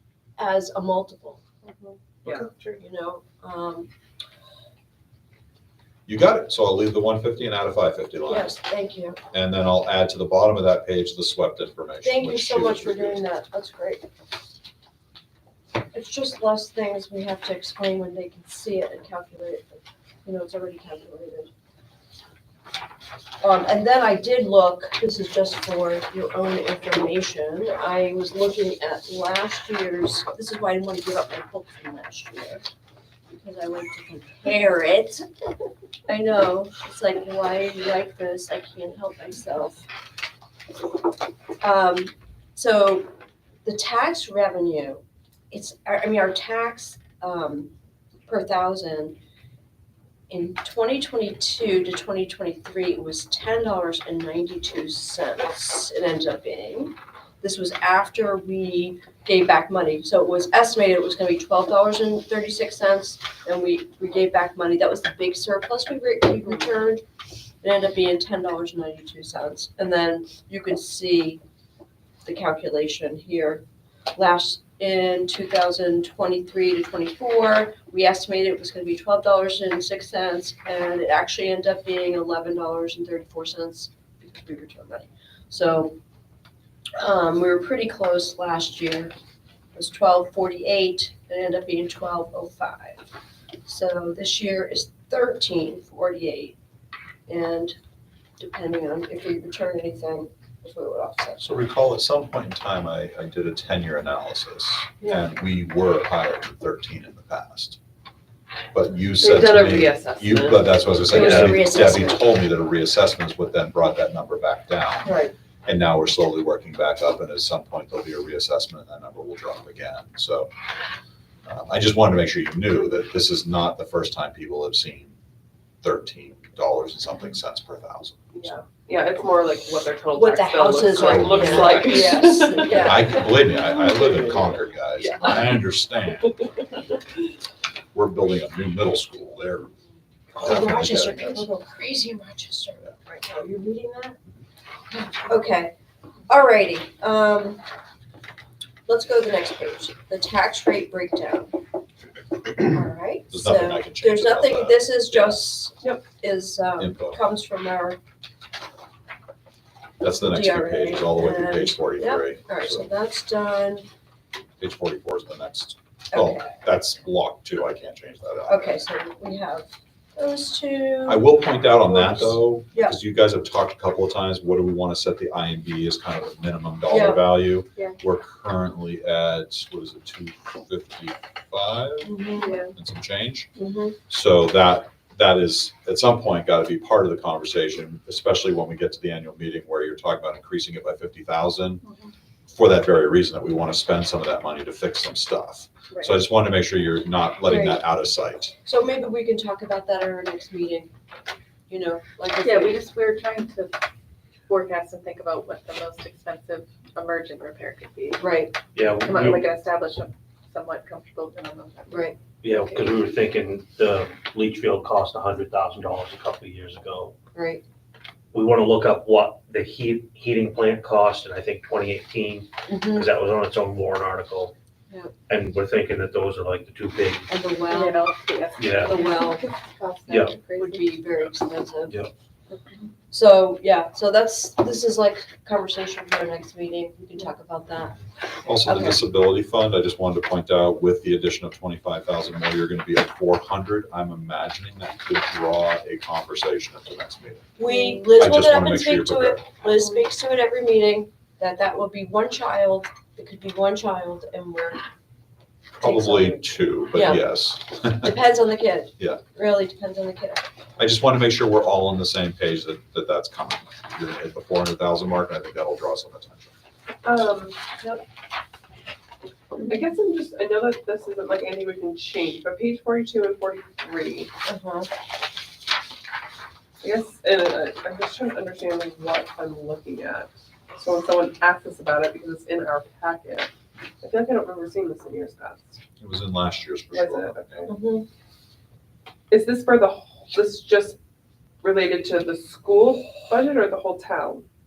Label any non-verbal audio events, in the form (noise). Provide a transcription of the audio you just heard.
as a multiple, Mm-hmm. Yeah, Okay. true. you know, um, You got it. So I'll leave the one fifty and add a five fifty line. yes, thank you. And then I'll add to the bottom of that page the swept information. Thank you which so she much for was doing that, that's great. It's just less things we have to explain when they can see it and calculate, it. you know, it's already calculated. Um, and then I did look, this is just for your own information, I was looking at last year's, this is why I didn't want to give up my book from last year. Because I wanted to compare it. (laughs) I know, it's like, why do you like this? I can't help myself. Um, so the tax revenue, it's, I I mean, our tax, um, per thousand in twenty twenty-two to twenty twenty-three was ten dollars and ninety-two cents it ended up being. This was after we gave back money, so it was estimated it was gonna be twelve dollars and thirty-six cents, and we, we gave back money, that was the big surplus we re- we returned. It ended up being ten dollars and ninety-two cents, and then you can see the calculation here. Last, in two thousand twenty-three to twenty-four, we estimated it was gonna be twelve dollars and six cents, and it actually ended up being eleven dollars and thirty-four cents because we returned money. So, um, we were pretty close last year. It was twelve forty-eight, it ended up being twelve oh five. So this year is thirteen forty-eight, and depending on if we return anything, if we would offset. So recall at some point in time, I, I did a ten-year analysis Yeah. and we were higher than thirteen in the past. But you said They've done a to me, you, reassessment. but that's what I was It gonna was a say, Debbie, Debbie reassessment. told me that a reassessment is what then brought that number back down. Right, And now we're slowly working back up and at some point there'll be a reassessment and that number will drop again, so. um, I just wanted to make sure you knew that this is not the first time people have seen thirteen dollars and something cents per thousand. Yeah. Yeah, it's more like what their total What tax the bill looks houses are- like, looks yeah. like. (laughs) Yes, yeah. I, can believe me, I, I live in Concord, guys. Yeah. I understand. We're building a new middle school there. Oh, Rochester, people go crazy in Rochester right now. You're reading that? Okay, alrighty, um, let's go to the next page, the tax rate breakdown. Alright, There's nothing I so can change. there's about nothing, that. this is just, Yep. is, um, Info. comes from our, That's the next two DRA, pages, all the way through page and- forty-three. alright, So so that's done. Page forty-four is the next, oh, Okay, that's locked too, I can't change that out. okay, so we have those two. I will point out on that though, Yeah. because you guys have talked a couple of times, what do we want to set the IMB as kind of a minimum Yeah. dollar value? Yeah. We're currently at, what is it, two fifty-five Mhm, and some change? mhm. So that, that is, at some point, got to be part of the conversation, especially when we get to the annual meeting where you're talking about increasing it by fifty thousand. Mhm. For that very reason, that we want to spend some of that money to fix some stuff. Right. So I just wanted to make sure you're not letting that out of sight. So maybe we can talk about that at our next meeting, you know, like. if Yeah, we just, we were trying to forecast and think about what the most expensive emergent repair could be. Right, Yeah, Come on, we- like an established, um, somewhat comfortable minimum. right, yeah, because we were thinking the leach field cost a hundred thousand dollars a couple of years ago. right, We want to look up what the heat, heating plant cost in, I think, twenty eighteen, mhm, because that was on its own warrant article. Yeah. And we're thinking that those are like the two big, and the You well know, the estimate. Yeah. The well. (laughs) Cost Yeah. that would crazy. be very expensive. Yep. So, yeah, so that's, this is like conversation for our next meeting, we can talk about that. Also, the Okay. disability fund, I just wanted to point out, with the addition of twenty-five thousand more, you're going to be at four hundred. I'm imagining that could draw a conversation at the next meeting. We, Liz I will just get up want to make and sure you're speak to it, prepared. Liz speaks to it every meeting, that that will be one child, it could be one child, and we're, Probably two, but Yeah. yes. (laughs) depends on the kid. Yeah. Really depends on the kid. I just want to make sure we're all on the same page that, that that's coming. You're gonna hit the four hundred thousand mark, and I think that'll draw some attention. Um, yep. I guess I'm just, I know that this isn't like anything we can change, but page forty-two and forty-three, Uh-huh. I guess, and uh, I'm just trying to understand like what I'm looking at. So when someone asks us about it, because it's in our packet, I feel like I don't remember seeing this in years past. It was in last year's for Was sure. it? Okay. Mhm. Is this for the, wh- this just related to the school budget or the whole town?